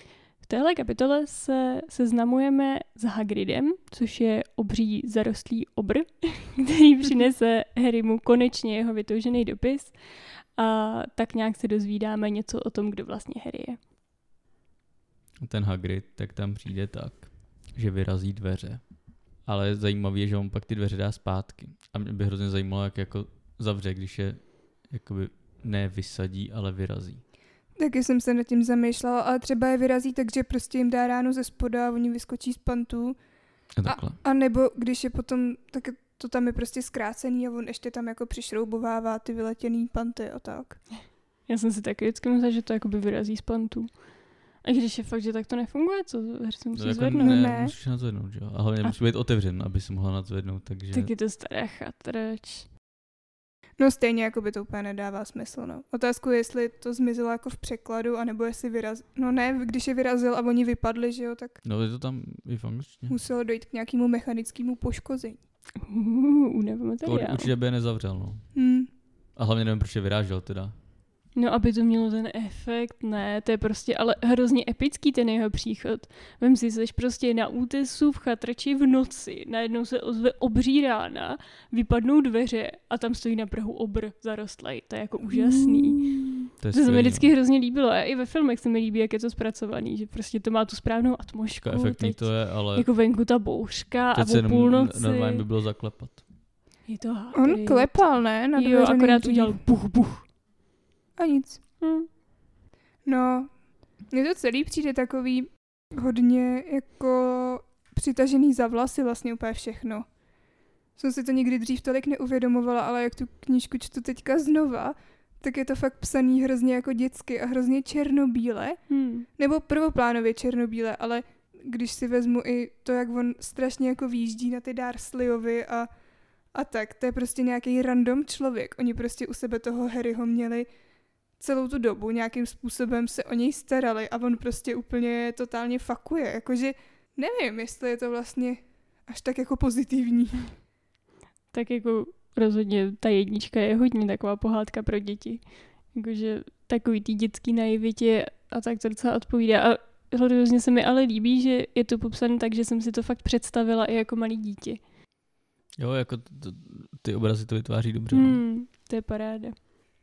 V téhle kapitole se seznamujeme s Hagridem, což je obří zarostlý obr, který přinese Harrymu konečně jeho vytoužený dopis a tak nějak se dozvídáme něco o tom, kdo vlastně Harry je. ten Hagrid, tak tam přijde tak, že vyrazí dveře. Ale zajímavé je, že on pak ty dveře dá zpátky. A mě by hrozně zajímalo, jak jako zavře, když je jakoby ne vysadí, ale vyrazí. Taky jsem se nad tím zamýšlela, ale třeba je vyrazí tak, že prostě jim dá ránu ze spoda a oni vyskočí z pantů. A takhle. A nebo když je potom, tak to tam je prostě zkrácený a on ještě tam jako přišroubovává ty vyletěný panty a tak. Já jsem si taky vždycky myslela, že to jakoby vyrazí z plantů. A když je fakt, že tak to nefunguje, co se musí jako zvednout. ne, ne. musíš nadzvednout, že jo. A hlavně musí být otevřen, aby si mohla nadzvednout, takže... Tak je to stará chatrč. No stejně jako by to úplně nedává smysl, no. Otázku je, jestli to zmizelo jako v překladu, anebo jestli vyrazil. No ne, když je vyrazil a oni vypadli, že jo, tak No je to tam i v angličtině. muselo dojít k nějakému mechanickému poškození. Uh, únava To materiálu. určitě by je nezavřel, no. Hm. A hlavně nevím, proč je vyrážel teda. No, aby to mělo ten efekt, ne, to je prostě ale hrozně epický ten jeho příchod. Vem si, jsi prostě na útesu v chatrči v noci, najednou se ozve obří rána, vypadnou dveře a tam stojí na prahu obr zarostlej, to je jako Mm. úžasný. Hm. To, je To se mi skvělý, no. vždycky hrozně líbilo a i ve filmech se mi líbí, jak je to zpracovaný, že prostě to má tu správnou atmosféru. no. Efektní to je, ale Jako venku ta bouřka teď a se o jenom půlnoci. normálně by bylo zaklepat. Je to On Hagrid. klepal, ne? Na Jo, dveře akorát nejdřív. udělal buch, buch. A nic. Hm. No, mně to celý přijde takový hodně jako přitažený za vlasy vlastně úplně všechno. Jsem si to nikdy dřív tolik neuvědomovala, ale jak tu knížku čtu teďka znova, tak je to fakt psaný hrozně jako dětsky a hrozně černobíle, Hm. nebo prvoplánově černobíle, ale když si vezmu i to, jak on strašně jako výjíždí na ty Darsleyovi a, a tak, to je prostě nějaký random člověk. Oni prostě u sebe toho Harryho měli celou tu dobu, nějakým způsobem se o něj starali a on prostě úplně totálně fakuje. Jakože nevím, jestli je to vlastně až tak jako pozitivní. tak jako rozhodně ta jednička je hodně taková pohádka pro děti. Jakože takový ty dětský naivitě a tak to docela odpovídá. A hrozně se mi ale líbí, že je to popsané tak, že jsem si to fakt představila i jako malý dítě. Jo, jako t- t- ty obrazy to vytváří dobře. no. Hmm, to je paráda.